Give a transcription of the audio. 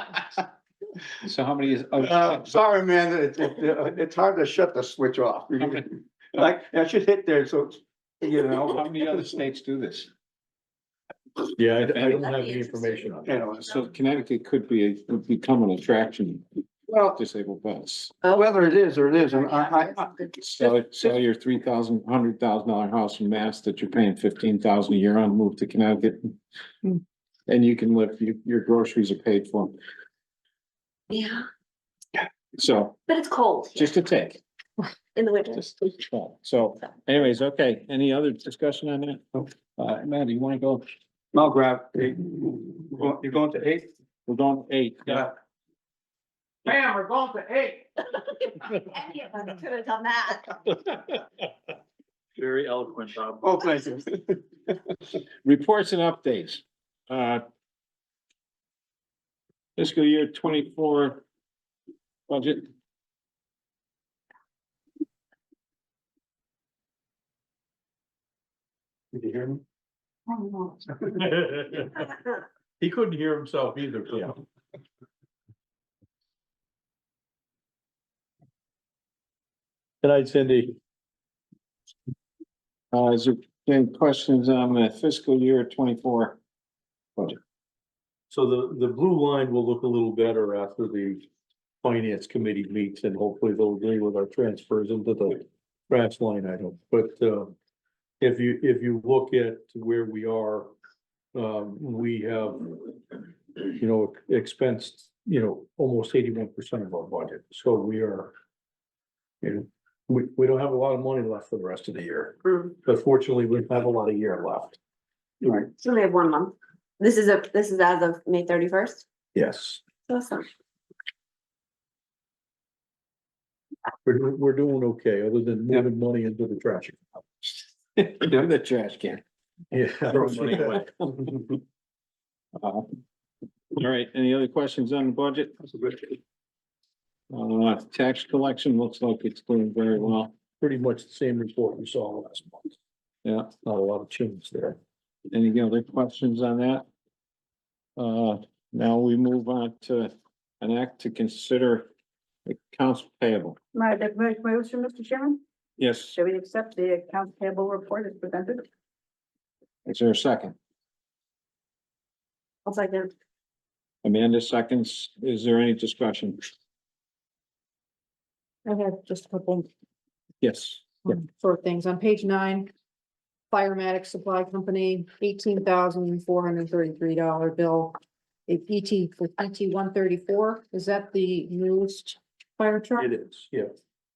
So how many is, oh, Uh, Sorry, man, it, it, it's hard to shut the switch off. Like, I should hit there, so, you how know, many other states do this? Yeah, I I don't That'd have be the information on you that. know, So Connecticut could be, a- would become an attraction well, for disabled vets. whether it is or it isn't, I, Yeah, I, I, that's good. Sell, it- sell your three thousand, hundred thousand dollar house in Mass that you're paying fifteen thousand a year on, move to Connecticut. Hmm. And you can live, you, your groceries are paid for. Yeah, So but it's cold here just a take, in the winter. just a thought. So anyways, okay, any other discussion on that? Nope. Uh, Matt, do you wanna go? I'll grab eight. You're going to eight? We're going eight. Ma'am, we're going to eight. Any of us could have done that. Very eloquent, Bob. Oh, thank you. Reports and updates. Uh, Fiscal year twenty-four budget. Did you hear me? He couldn't hear himself either. Yeah. Good night, Cindy. Uh, is there any questions on the fiscal year twenty-four? So the, the blue line will look a little better after the finance committee meets and hopefully they'll agree with our transfers into the trash line item. But, um, if you, if you look at where we are, um, we have, you know, expensed, you know, almost eighty-one percent of our budget. So we are, you know, we, we don't have a lot of money left for the rest of the year. But fortunately, we have a lot of year left. Right, So we have one month. This is a, this is as of May thirty-first. Yes. Awesome. We're, doing- we're doing okay, other than Yeah. moving money into the trash. account. In the trash can. Yeah. Throwing money away. Uh, All right, any other questions on the budget? that's a good. Uh, tax collection looks like it's doing very well. Pretty much the same report we saw last month. Yeah. Not a lot of change there. Any other questions on that? Uh, now we move on to an act to consider accounts payable. My the mo- motion, Mr. Chairman, Yes, should we accept the accounts payable report as presented? is there a second? I'll second. Amanda seconds. Is there any discussion? I have just a couple Yes. um, short things. On page nine, Firematic Supply Company, eighteen thousand four hundred thirty-three dollar bill. It's ET for ET one thirty-four. Is that the newest fire truck? It is, yeah.